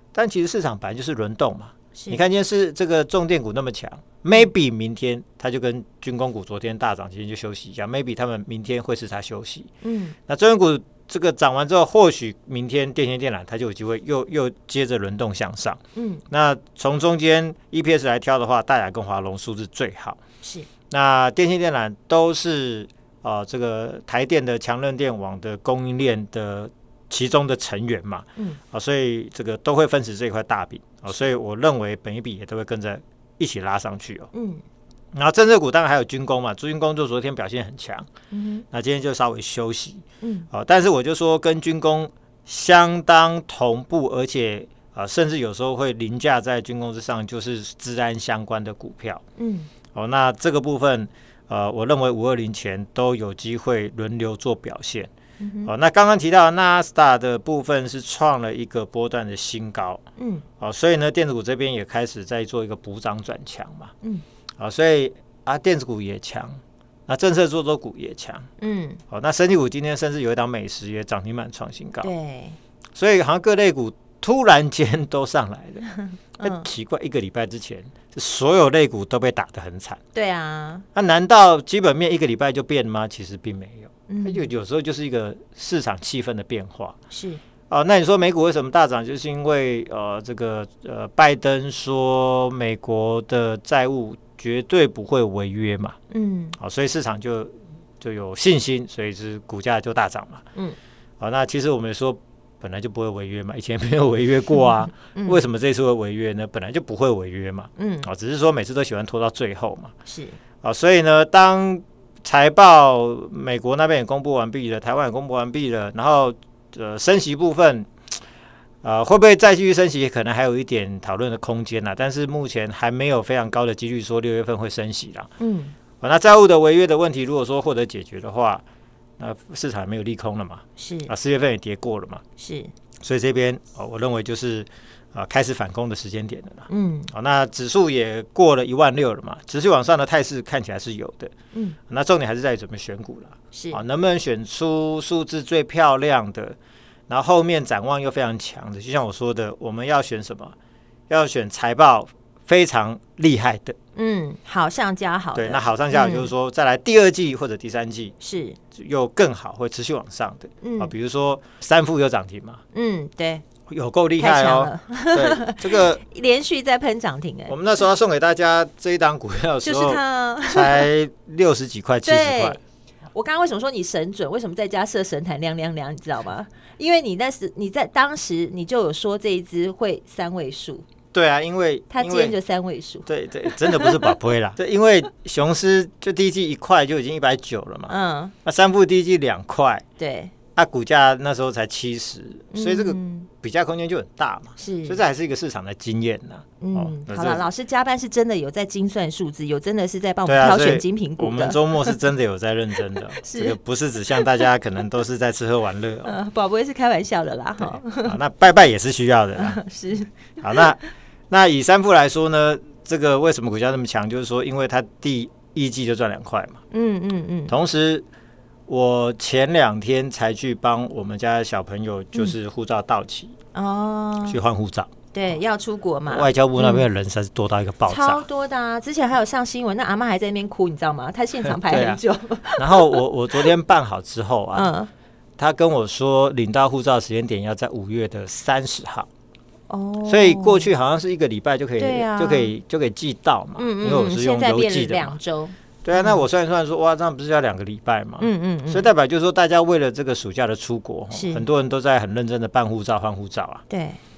但其实市场本来就是轮动嘛。是。你看，今天是这个重电股那么强，maybe 明天它就跟军工股昨天大涨，今天就休息一下，maybe 他们明天会是它休息。嗯。那中元股这个涨完之后，或许明天电线电缆它就有机会又又接着轮动向上。嗯。那从中间 EPS 来挑的话，大雅跟华龙数字最好。是，那电线电缆都是呃这个台电的强韧电网的供应链的其中的成员嘛，嗯。啊、所以这个都会分食这一块大饼啊、所以我认为本一比也都会跟着一起拉上去哦。嗯然后政策股当然还有军工嘛，军工就昨天表现很强，嗯那今天就稍微休息。嗯好、但是我就说跟军工相当同步，而且啊、甚至有时候会凌驾在军工之上，就是治安相关的股票。嗯哦，那这个部分，呃，我认为五二零前都有机会轮流做表现。嗯哦，那刚刚提到纳斯达的部分是创了一个波段的新高。嗯哦，所以呢，电子股这边也开始在做一个补涨转强嘛。嗯。啊、所以啊，电子股也强，那政策做多股也强。嗯，哦，那生技股今天甚至有一档美食也涨停板创新高。对，所以好像各类股突然间都上来了。那、嗯奇怪，一个礼拜之前，所有类股都被打得很惨。对啊，那难道基本面一个礼拜就变吗？其实并没有，嗯有有时候就是一个市场气氛的变化。是，哦，那你说美股为什么大涨？就是因为呃，这个呃，拜登说美国的债务绝对不会违约嘛，嗯好、所以市场就就有信心，所以是股价就大涨嘛。嗯，好、那其实我们说本来就不会违约嘛，以前没有违约过啊，嗯为什么这次会违约呢？本来就不会违约嘛，嗯啊、只是说每次都喜欢拖到最后嘛。是，啊，所以呢，当财报美国那边也公布完毕了，台湾也公布完毕了，然后呃升息部分，呃会不会再继续升息，可能还有一点讨论的空间啦。但是目前还没有非常高的几率说六月份会升息啦。嗯啊，那债务的违约的问题，如果说获得解决的话，那市场没有利空了嘛。是啊，四月份也跌过了嘛，是，所以这边哦，我认为就是啊开始反攻的时间点了啦。嗯好，那指数也过了一万六了嘛，持续往上的态势看起来是有的。嗯，那重点还是在于怎么选股了。是啊，能不能选出数字最漂亮的，然后后面展望又非常强的？就像我说的，我们要选什么？要选财报非常厉害的。嗯，好上加好，对，那好上加好就是说，再来第二季或者第三季是，又更好，会持续往上的。嗯啊，比如说三富有涨停嘛，嗯，对，有够厉害哦。对，这个 连续在喷涨停哎我，们那时候要送给大家这一档股票的时候就是候，它啊。才六十几块、七十块。我刚刚为什么说你神准？为什么在家设神坛亮亮亮？你知道吗？因为你那时你在当时你就有说这一只会三位数，对啊，因为它今天就三位数。对对，真的不是宝贝啦。对，因为雄狮就第一季一块就已经一百九了嘛，嗯，那三部第一季两块，对，那股价那时候才七十，所以这个嗯比价空间就很大嘛。是所以这还是一个市场的经验呐。哦嗯，好了，老师加班是真的有在精算数字，有真的是在帮我们挑选精品股的。我们周末是真的有在认真的，是这个不是只像大家可能都是在吃喝玩乐哦。呃，宝贝是开玩笑的啦，哈，好，那拜拜也是需要的啦。是，好，那那以三富来说呢，这个为什么股价那么强？就是说，因为它第一季就赚两块嘛。嗯嗯嗯，同时，我前两天才去帮我们家小朋友，就是护照到期、哦，去换护照。对，要出国嘛，外交部那边的人实在是多到一个爆炸。超多的啊！之前还有上新闻，那阿妈还在那边哭，你知道吗？她现场排很久。然后我 我昨天办好之后啊，嗯，他跟我说领到护照时间点要在五月的三十号，哦，所以过去好像是一个礼拜就可以、啊就可以就可以寄到嘛。嗯嗯因为我嗯，是用邮寄的嘛。两周。对啊，那我算一算说，哇，这样不是要两个礼拜嘛？嗯嗯嗯，所以代表就是说，大家为了这个暑假的出国，是。很多人都在很认真的办护照、换护照啊。对，